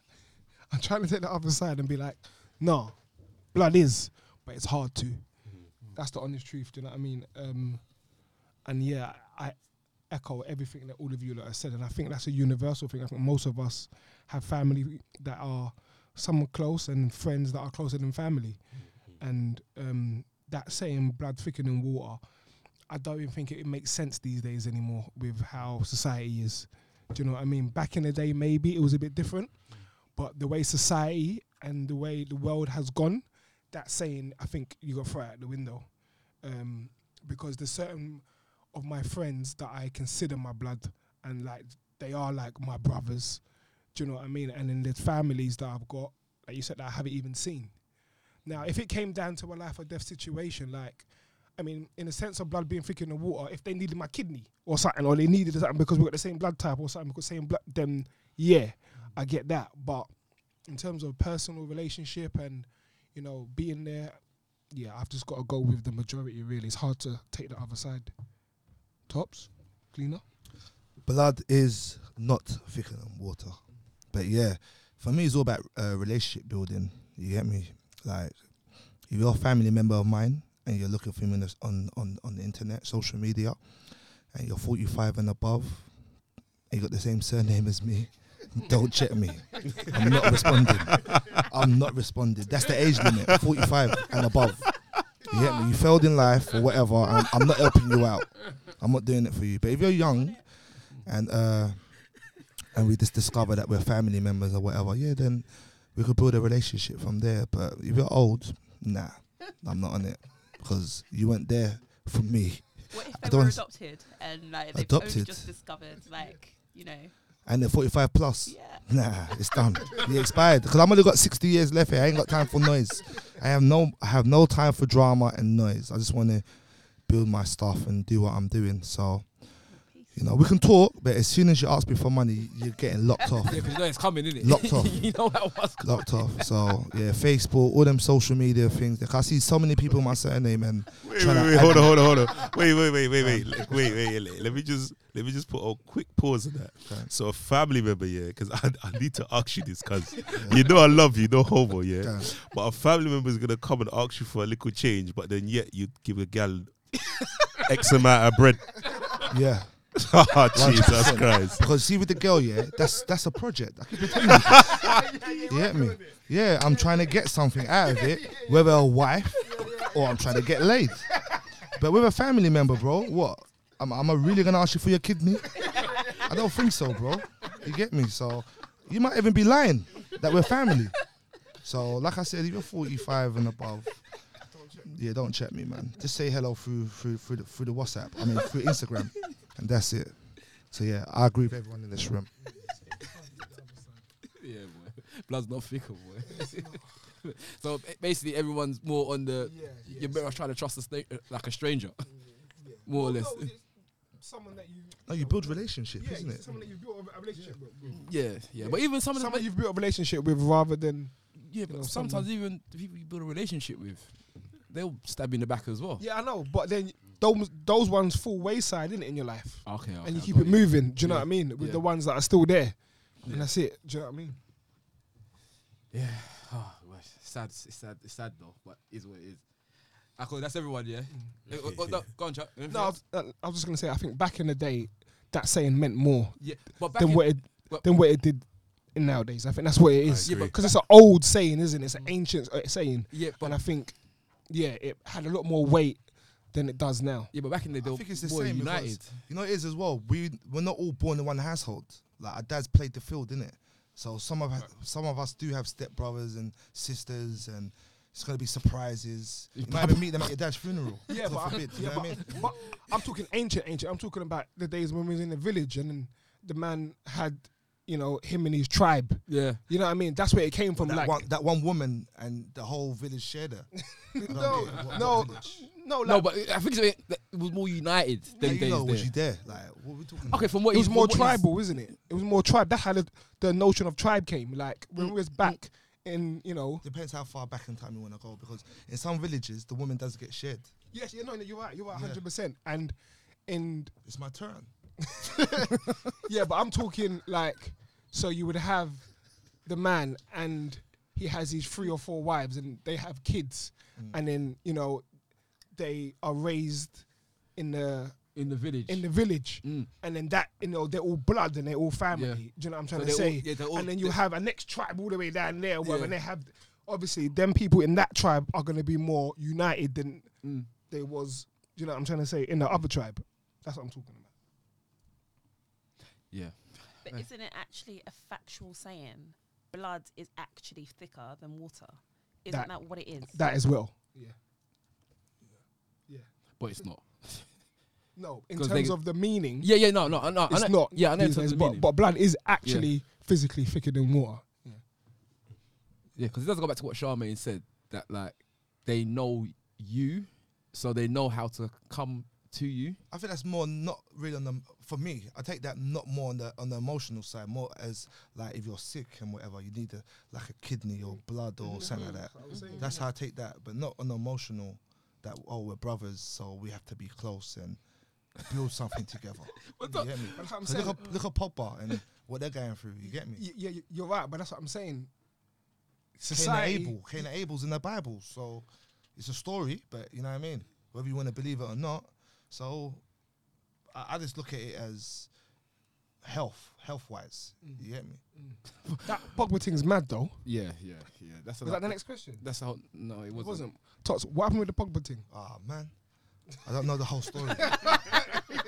I'm trying to take the other side and be like, no, blood is, but it's hard to. That's the honest truth. Do you know what I mean? Um, and yeah, I echo everything that all of you lot have said, and I think that's a universal thing. I think most of us have family that are somewhat close and friends that are closer than family, and um, that saying "blood thicker than water." I don't even think it makes sense these days anymore with how society is. Do you know what I mean? Back in the day, maybe it was a bit different, but the way society and the way the world has gone, that saying, I think you got thrown out the window. Um, because there's certain of my friends that I consider my blood and like they are like my brothers. Do you know what I mean? And then there's families that I've got, like you said, that I haven't even seen. Now, if it came down to a life or death situation, like I mean, in a sense of blood being thicker than water, if they needed my kidney or something, or they needed something because we got the same blood type or something, because same blood, then yeah, I get that. But in terms of personal relationship and you know being there, yeah, I've just got to go with the majority. Really, it's hard to take the other side. Tops, cleaner. blood is not thicker than water. But yeah, for me, it's all about uh, relationship building. You get me? Like, if you're a family member of mine and you're looking for me on, on on the internet, social media, and you're 45 and above, and you got the same surname as me, don't check me. I'm not responding. I'm not responding. That's the age limit, 45 and above. You me? You failed in life or whatever. I'm, I'm not helping you out. I'm not doing it for you. But if you're young, and uh, and we just discover that we're family members or whatever, yeah, then we could build a relationship from there. But if you're old, nah, I'm not on it because you weren't there for me. What if I they were adopted and like they've Adopted? just discovered, like you know, And they're 45 plus. yeah. Nah, it's done. You expired because I'm only got 60 years left here. I ain't got time for noise. I have no, I have no time for drama and noise. I just want to build my stuff and do what I'm doing. So, you know, we can talk, but as soon as you ask me for money, you're getting locked off. Yeah, because you know it's coming, innit? Locked off. you know that was locked off. So yeah, Facebook, all them social media things. Like I see so many people with my surname and Wait, Tryna wait, wait, hold on, hold on, hold on. Wait, wait, wait, wait, wait, wait, wait, wait. Let, let me just let me just put a quick pause on that. Okay. So a family member, yeah, because I, I need to ask you this, cause you know I love you, no homo, yeah. Okay. But a family member is gonna come and ask you for a little change, but then yet you give a gal X amount of bread. yeah. oh, Jesus Christ. Because see with the girl, yeah, that's that's a project. I keep telling you. you get me? Yeah, I'm trying to get something out of it, whether a wife or I'm trying to get laid. But with a family member, bro, what? Am, am I really gonna ask you for your kidney? I don't think so, bro. You get me? So you might even be lying that we're family. So like I said, if you're 45 and above, yeah, don't check me, man. Just say hello through through through the, through the WhatsApp. I mean through Instagram, and that's it. So yeah, I agree with everyone in this room. Yeah, boy. Blood's not thicker, boy. so basically, everyone's more on the. Yeah. You're better off trying to trust a sta- like a stranger, more or less. Someone that you, No, you build relationship, yeah, isn't it? someone that you've built a relationship with. Mm, yeah, yeah. But even some of Someone them, you've built a relationship with rather than. yeah. But know, sometimes someone- even the people you build a relationship with, they'll stab you in the back as well. Yeah, I know, but then those those ones fall wayside, innit, in your life, Okay, okay and you keep it moving. Do you know Yeah, what I mean? With yeah. the ones that are still there, Yeah. and that's it. Do you know what I mean? Yeah. Oh, well, it's sad. It's sad. It's sad though, but it is what it is. I call that's everyone, yeah. Eh, oh, oh, no, go on, Chuck. No, I was, uh, I was just gonna say. I think back in the day, that saying meant more yeah, but back than what it than what it did in nowadays. I think that's what it is. agree. because it's an old saying, isn't it? It's an ancient uh, saying, yeah, but and I think, yeah, it had a lot more weight than it does now. yeah, but back in the day, I think it's the same united. because you know it is as well. We we're not all born in one household. Like our dads played the field, didn't it? So some of us, some of us do have step brothers and sisters, and it's gonna be surprises. You might even meet them at your dad's funeral. Yeah, God but, I, you yeah, know but, what I mean? but I'm talking ancient, ancient. I'm talking about the days when we was in the village and then the man had, you know, him and his tribe. Yeah, You know what I mean? That's where it came from. That like, one, that one woman and the whole village shared her. I no, it. What- no, what no, like, no, but I think it, it was more united How than you days know, was there. you there? Like, what are we talking? Okay, about? from what it was more what tribal, isn't it? It was more tribe. That's how the, the notion of tribe came. Like when we was mm, back mm. in, you know. Depends how far back in time you want to go, because in some villages the woman does get shared. Yes, yeah, no, no, you're right. You're right, Yeah. hundred percent. And in It's my turn. yeah, but I'm talking like so you would have the man and he has his three or four wives and they have kids Mm. and then you know they are raised in the in the village. in the village Mm. and then that you know they're all blood and they're all family. Yeah. Do you know what I'm trying So to they're all- say? yeah, and then you have a next tribe all the way down there, whatever, Yeah. and they have obviously them people in that tribe are going to be more united than Mm. they was. Do you know what I'm trying to say? In the other tribe, that's what I'm talking about. Yeah. But isn't it actually a factual saying? Blood is actually thicker than water. Isn't That- that, what it is? That as well. Yeah. Yeah. But it's not. No, in 'Cause terms they- of the meaning, Yeah, yeah, no, no, I know. I it's know- not. Yeah, I know. in these terms days, of but, meaning. but blood is actually physically thicker than water. Yeah, because it does go back to what Sharmaine said that like they know you, so they know how to come to you. I think that's more not really on the for me. I take that not more on the on the emotional side, more as like if you're sick and whatever, you need a like a kidney or blood or mm-hmm. something like that. Mm-hmm. That's how I take that, but not on the emotional. That oh we're brothers, so we have to be close and build something together. you get me? That's what I'm 'Cause saying. Look at look at Pogba and what they're going through. You get me? Y- yeah, you're right, but that's what I'm saying. Cain and Abel, Cain and Abel's in the Bible, so it's a story, but you know what I mean. Whether you want to believe it or not, so I, I just look at it as health, health wise. You get me? That Pogba thing's mad though. Yeah, yeah, yeah. That's Was that the next question? That's how. No, it It wasn't. wasn't. Tots, what happened with the Pogba thing? Ah man, I don't know the whole story.